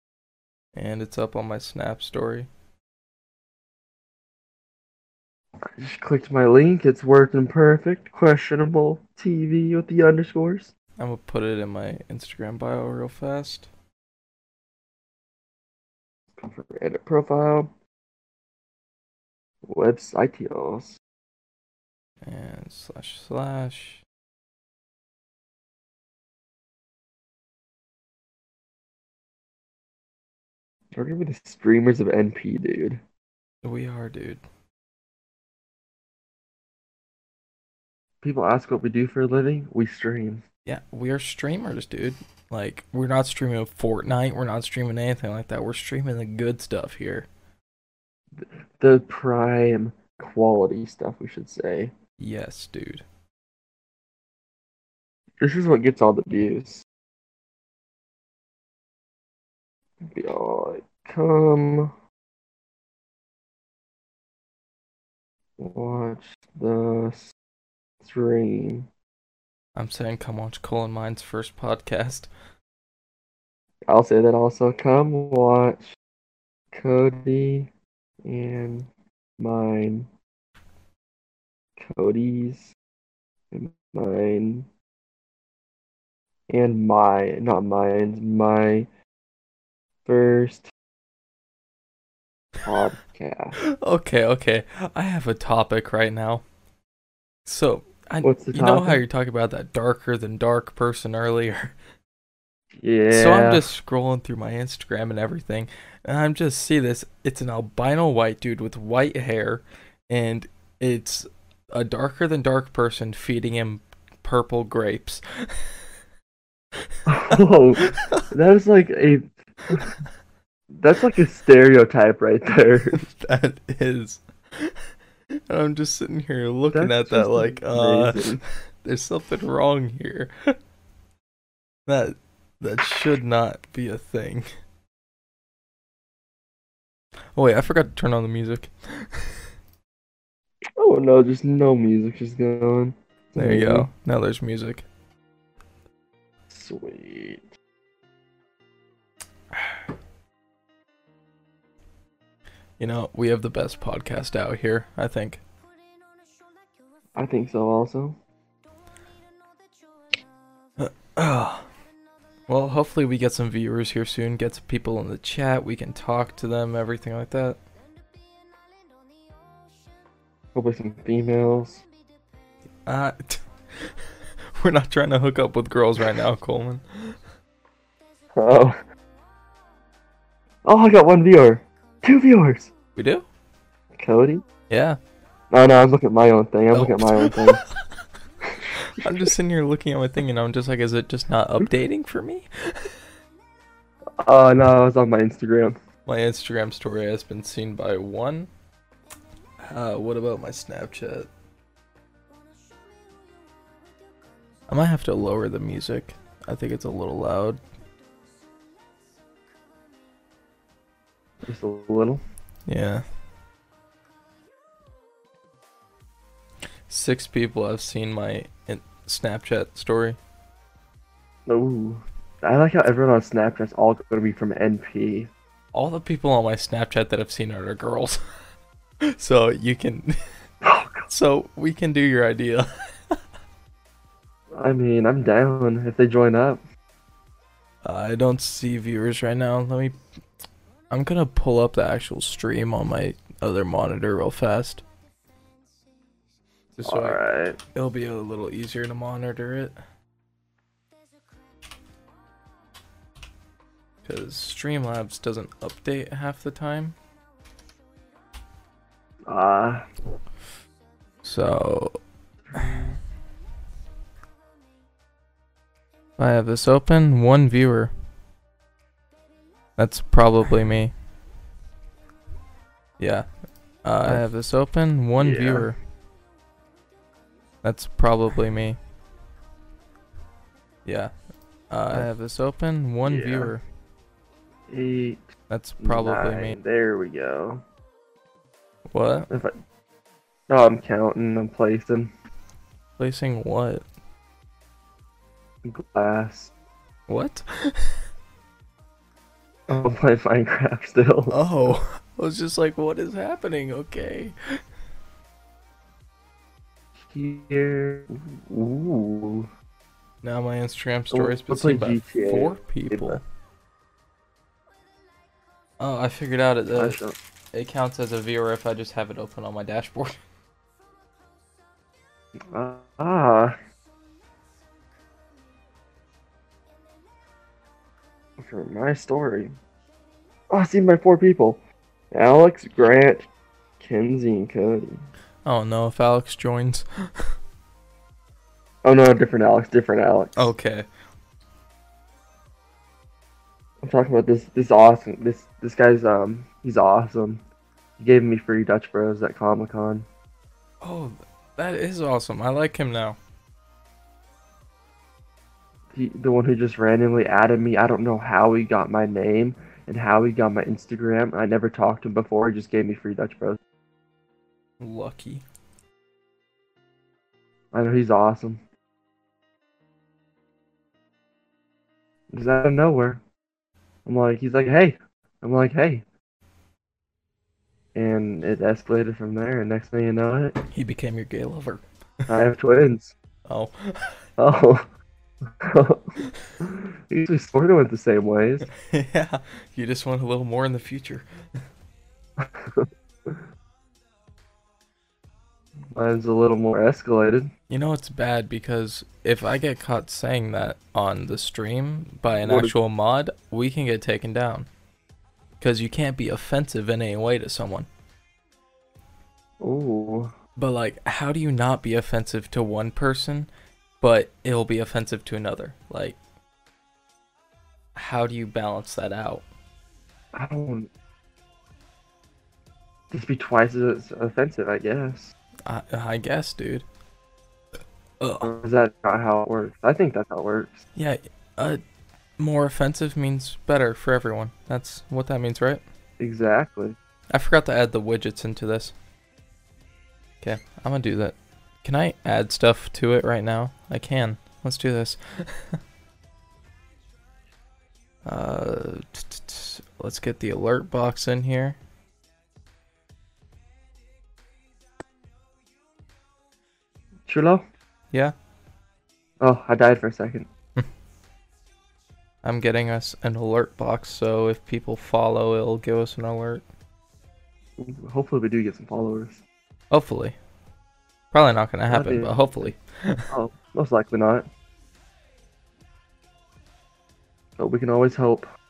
and it's up on my Snap story. Just clicked my link. It's working perfect. Questionable TV with the underscores. I'm gonna put it in my Instagram bio real fast. Come for edit profile. Website details. and slash slash. We're gonna be the streamers of NP, dude. We are, dude. People ask what we do for a living. We stream. Yeah, we are streamers, dude. Like, we're not streaming Fortnite. We're not streaming anything like that. We're streaming the good stuff here. The prime quality stuff, we should say. Yes, dude. This is what gets all the views. Be all like, come watch the stream. I'm saying, come watch Colin Mine's first podcast. I'll say that also. Come watch Cody and mine. Cody's and mine. And my, not mine, my first podcast. okay, okay. I have a topic right now. So, I, What's the you know how topic? you're talking about that darker than dark person earlier? Yeah. So I'm just scrolling through my Instagram and everything, and I'm just see this. It's an albino white dude with white hair, and it's a darker than dark person feeding him purple grapes. Oh, that is like a. That's like a stereotype right there. that is. And I'm just sitting here looking That's at that just like, uh, amazing. There's something wrong here. that that should not be a thing. Oh wait, I forgot to turn on the music. Oh no, just no music just going. There you go. Now there's music. Sweet. You know, we have the best podcast out here, I think. I think so also. Ah. Well, hopefully we get some viewers here soon, get some people in the chat, we can talk to them, everything like that. Probably some females. Uh, we're not trying to hook up with girls right now, Coleman. Oh. Oh, I got one viewer. Two viewers. We do? Cody? Yeah. No, no, I'm looking at my own thing. I'm Oh. looking at my own thing. I'm just sitting here looking at my thing and I'm just like, is it just not updating for me? Oh no, I was on my Instagram. My Instagram story has been seen by one. Uh, what about my Snapchat? I might have to lower the music. I think it's a little loud. Just a little. Yeah. Six people have seen my in- Snapchat story. Ooh. I like how everyone on Snapchat's all gonna be from NP. All the people on my Snapchat that I've seen it are girls. so you can. Oh, God. So we can do your idea. I mean, I'm down if they join up. I don't see viewers right now. Let me. I'm gonna pull up the actual stream on my other monitor real fast. Just so I- Alright. it'll be a little easier to monitor it. Because Streamlabs doesn't update half the time. Ah. So. If I have this open, one viewer. That's probably me. Yeah. Uh, I have this open, one Yeah. viewer. That's probably me. Yeah. Uh, I have this open, one Yeah. viewer. eight. That's probably me. nine. There we go. What? If I... Oh, I'm counting. I'm placing Placing what? glass. What? I'm playing Minecraft still. Oh, I was just like, what is happening? Okay. Here. Ooh. Now my Instagram story has been let's play seen by GTA. four people. Oh, I figured out it. I Uh, shall- it counts as a viewer if I just have it open on my dashboard. Ah. Look at my story. Oh, I see my four people. Alex, Grant, Kenzie, and Cody. Oh no, if Alex joins. Oh no, different Alex, different Alex. Okay. I'm talking about this. This awesome. This this guy's um. He's awesome. He gave me free Dutch Bros at Comic Con. Oh, that is awesome. I like him now. He, the one who just randomly added me. I don't know how he got my name and how he got my Instagram. I never talked to him before. He just gave me free Dutch Bros. Lucky. I know he's awesome. He's out of nowhere. I'm like, he's like, hey. I'm like, hey. And it escalated from there. And next thing you know it, He became your gay lover. I have twins. Oh, Oh. we usually sort of went the same ways. yeah. You just want a little more in the future. Mine's a little more escalated. You know it's bad because if I get caught saying that on the stream by an What if- actual mod, we can get taken down. Because you can't be offensive in any way to someone. Ooh. But like, how do you not be offensive to one person, but it'll be offensive to another? Like, how do you balance that out? I don't. Just be twice as offensive, I guess. I, I guess, dude. Ugh. Or is that not how it works? I think that's how it works. Yeah, uh, more offensive means better for everyone. That's what that means, right? Exactly. I forgot to add the widgets into this. Okay, I'm gonna do that. Can I add stuff to it right now? I can. Let's do this. uh, t- t- t- let's get the alert box in here. Chulo? Yeah, Oh, I died for a second. I'm getting us an alert box, so if people follow, it'll give us an alert. Hopefully, we do get some followers. Hopefully. Probably not gonna happen, dude. but hopefully. Oh, most likely not. But we can always hope.